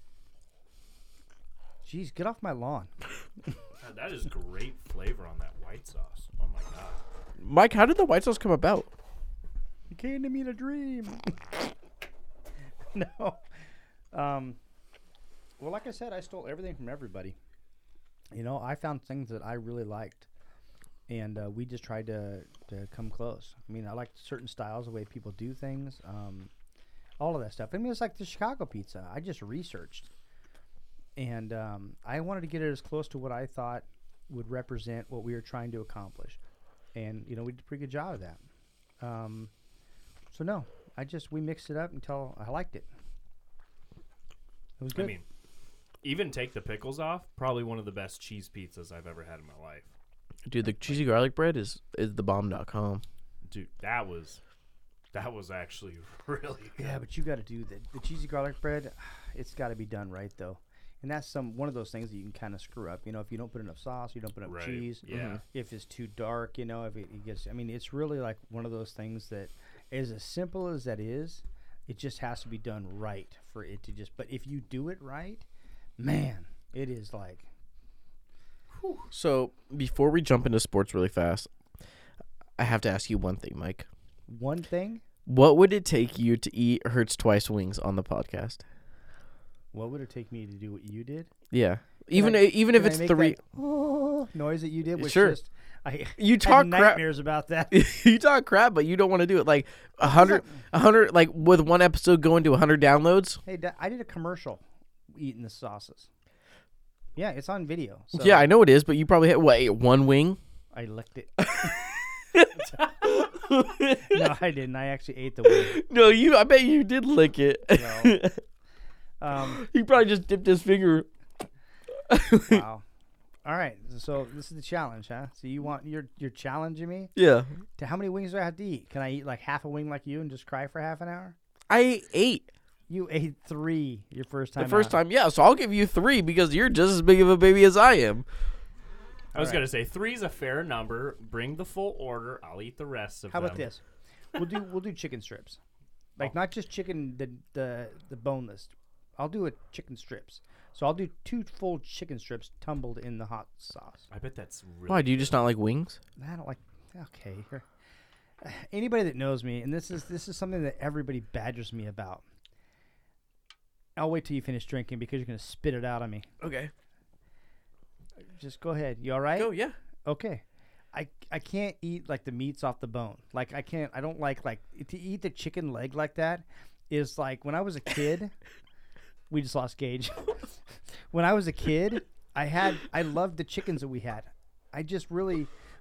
Jeez, get off my lawn. God, that is great flavor on that white sauce. Oh my god. Mike, how did the white sauce come about? You came to me in a dream. no. Um, well, like I said, I stole everything from everybody. You know, I found things that I really liked, and uh, we just tried to, to come close. I mean, I like certain styles, the way people do things, um, all of that stuff. I mean, it's like the Chicago pizza. I just researched, and um, I wanted to get it as close to what I thought would represent what we were trying to accomplish. And, you know, we did a pretty good job of that. Um, so no, I just we mixed it up until I liked it. It was good. I mean, even take the pickles off. Probably one of the best cheese pizzas I've ever had in my life. Dude, the cheesy garlic bread is is the bomb.com. dude that was that was actually really good yeah, but you got to do the the cheesy garlic bread. It's got to be done right though, and that's some one of those things that you can kind of screw up. You know, if you don't put enough sauce, you don't put enough Right, cheese. Mm-hmm. yeah. If it's too dark, you know, if it, it gets. I mean, it's really like one of those things that, is as simple as that is, it just has to be done right for it to just. But if you do it right, man, it is like So before we jump into sports really fast, I have to ask you one thing, Mike. one thing. What would it take you to eat Hertz Twice wings on the podcast? What would it take me to do what you did? Yeah. Even e, I- even if Can I it's make three, that, "Oh," noise that you did was Sure. just I You had talk crap- nightmares about that. you talk crap, but you don't want to do it. Like a hundred, a hundred, like with one episode going to a hundred downloads. Hey, Da- I did a commercial eating the sauces. Yeah, it's on video. So Yeah, I know it is, but you probably had what ate one wing. I licked it. no, I didn't. I actually ate the wing. No, you. I bet you did lick it. No. Um, he probably just dipped his finger. wow. All right. So this is the challenge, huh? So you want you're you're challenging me Yeah. to how many wings do I have to eat? Can I eat like half a wing like you and just cry for half an hour? I ate You ate three your first time. the first out. time. Yeah, so I'll give you three because you're just as big of a baby as I am. I was gonna say three's a fair number. Bring the full order. I'll eat the rest of How them. about this? We'll do we'll do chicken strips, like not just chicken the the the boneless. I'll do a chicken strips. So I'll do two full chicken strips tumbled in the hot sauce. I bet that's really. Why do you just not like wings? I don't like. Okay, here. Anybody that knows me, and this is this is something that everybody badgers me about. I'll wait till you finish drinking because you're gonna spit it out on me. Okay. Just go ahead. You all right? Oh yeah. Okay. I, I can't eat like the meats off the bone. Like I can't. I don't like like to eat the chicken leg like that. Is like when I was a kid. we just lost Gage. when I was a kid, I had I loved the chickens that we had. I just really,